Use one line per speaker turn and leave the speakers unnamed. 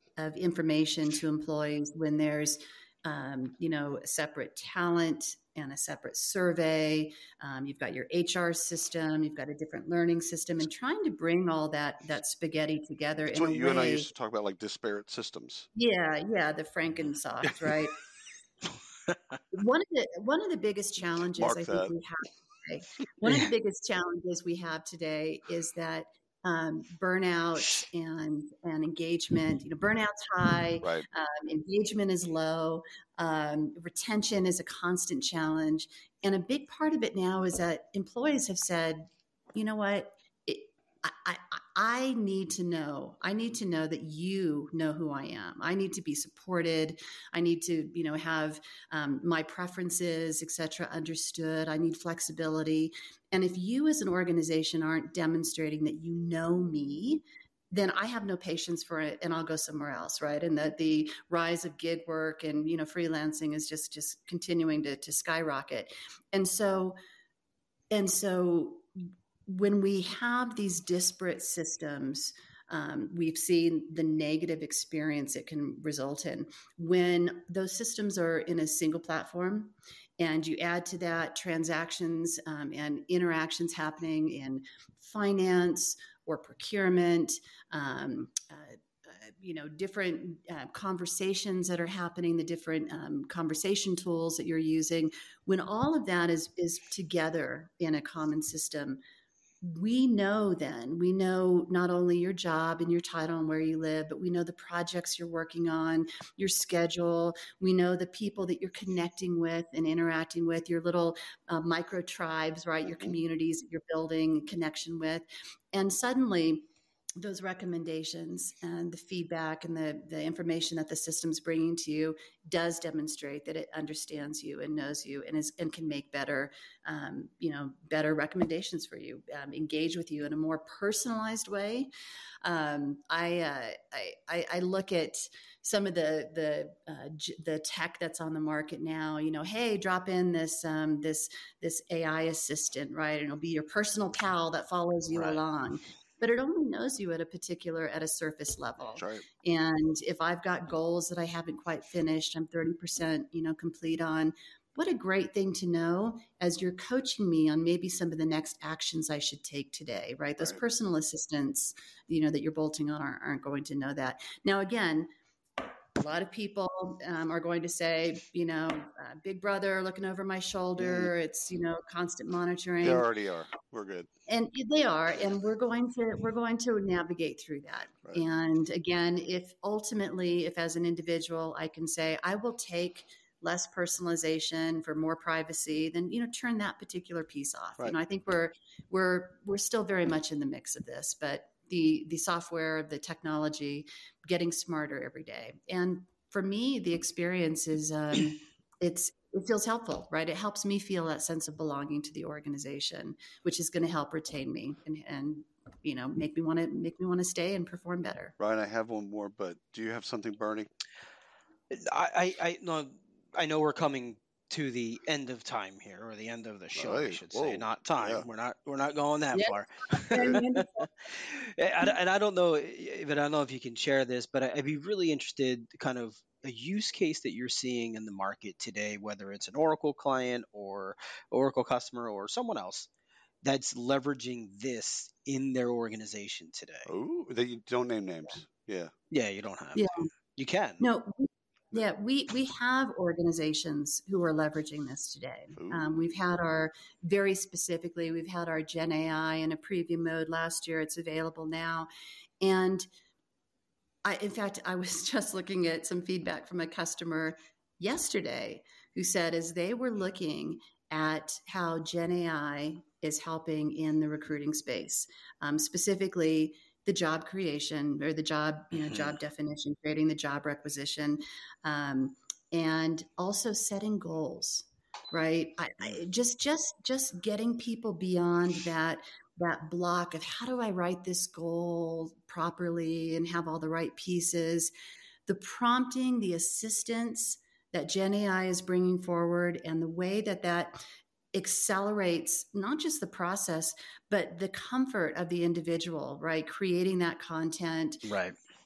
of, information to employees when there's, um, you know, a separate talent and a separate survey. Um, you've got your HR system, you've got a different learning system, and trying to bring all that that spaghetti together.
That's what you way, and I used to talk about, like disparate systems.
Yeah, yeah, the Frankensoft, right? One of the one of the biggest challenges Mark I think we have today, one of the biggest challenges we have today is that um, burnout and and engagement. You know, burnout's high, right. um, engagement is low, um, retention is a constant challenge, and a big part of it now is that employees have said, you know what, I, I, need to know. I need to know that you know who I am. I need to be supported. I need to, you know, have um, my preferences, etc., understood. I need flexibility. And if you, as an organization, aren't demonstrating that you know me, then I have no patience for it, and I'll go somewhere else, right? And that the rise of gig work and you know freelancing is just just continuing to, to skyrocket. And so, and so when we have these disparate systems, um, we've seen the negative experience it can result in. When those systems are in a single platform, and you add to that transactions um, and interactions happening in finance or procurement, um, uh, uh, you know, different uh, conversations that are happening, the different um, conversation tools that you're using. When all of that is is together in a common system, we know then we know not only your job and your title and where you live but we know the projects you're working on your schedule. We know the people that you're connecting with and interacting with your little uh, micro tribes right? Your communities that you're building connection with. And suddenly those recommendations and the feedback and the, the information that the system's bringing to you does demonstrate that it understands you and knows you and is and can make better um, you know better recommendations for you um, engage with you in a more personalized way um, I, uh, I, I look at some of the the uh, the tech that's on the market now. You know, hey, drop in this um, this this AI assistant, right? And it'll be your personal pal that follows you right. along but it only knows you at a particular at a surface level.
Right.
And if I've got goals that I haven't quite finished, I'm 30%, you know, complete on. What a great thing to know as you're coaching me on maybe some of the next actions I should take today, right? Those right. personal assistants, you know, that you're bolting on aren't, aren't going to know that. Now, again, a lot of people um, are going to say, you know, uh, Big Brother looking over my shoulder. It's you know constant monitoring.
They already are. We're good.
And they are, and we're going to we're going to navigate through that. Right. And again, if ultimately, if as an individual, I can say I will take less personalization for more privacy, then you know turn that particular piece off. Right. You know, I think we're we're we're still very much in the mix of this, but the the software, the technology, getting smarter every day. And for me, the experience is um, it's it feels helpful, right? It helps me feel that sense of belonging to the organization, which is going to help retain me and, and you know make me want to make me want to stay and perform better.
Ryan, I have one more, but do you have something burning?
I I, I no I know we're coming to the end of time here, or the end of the show, I should whoa. say, not time. Yeah. We're not we're not going that yeah. far. and, eh, and, I don't know, but I don't know if you can share this, but I'd be really interested, kind of a use case that you're seeing in the market today, whether it's an Oracle client or Oracle customer or someone else that's leveraging this in their organization today.
Oh, that you don't name names. Yeah.
Yeah, you don't have. Yeah. To. You can.
No, yeah, we we have organizations who are leveraging this today. Um, we've had our very specifically, we've had our Gen AI in a preview mode last year. It's available now, and I, in fact, I was just looking at some feedback from a customer yesterday who said as they were looking at how Gen AI is helping in the recruiting space, um, specifically the job creation or the job you know mm-hmm. job definition creating the job requisition um, and also setting goals right I, I, mm. just just just getting people beyond that that block of how do i write this goal properly and have all the right pieces the prompting the assistance that gen ai is bringing forward and the way that that accelerates not just the process but the comfort of the individual right? Creating that content
right.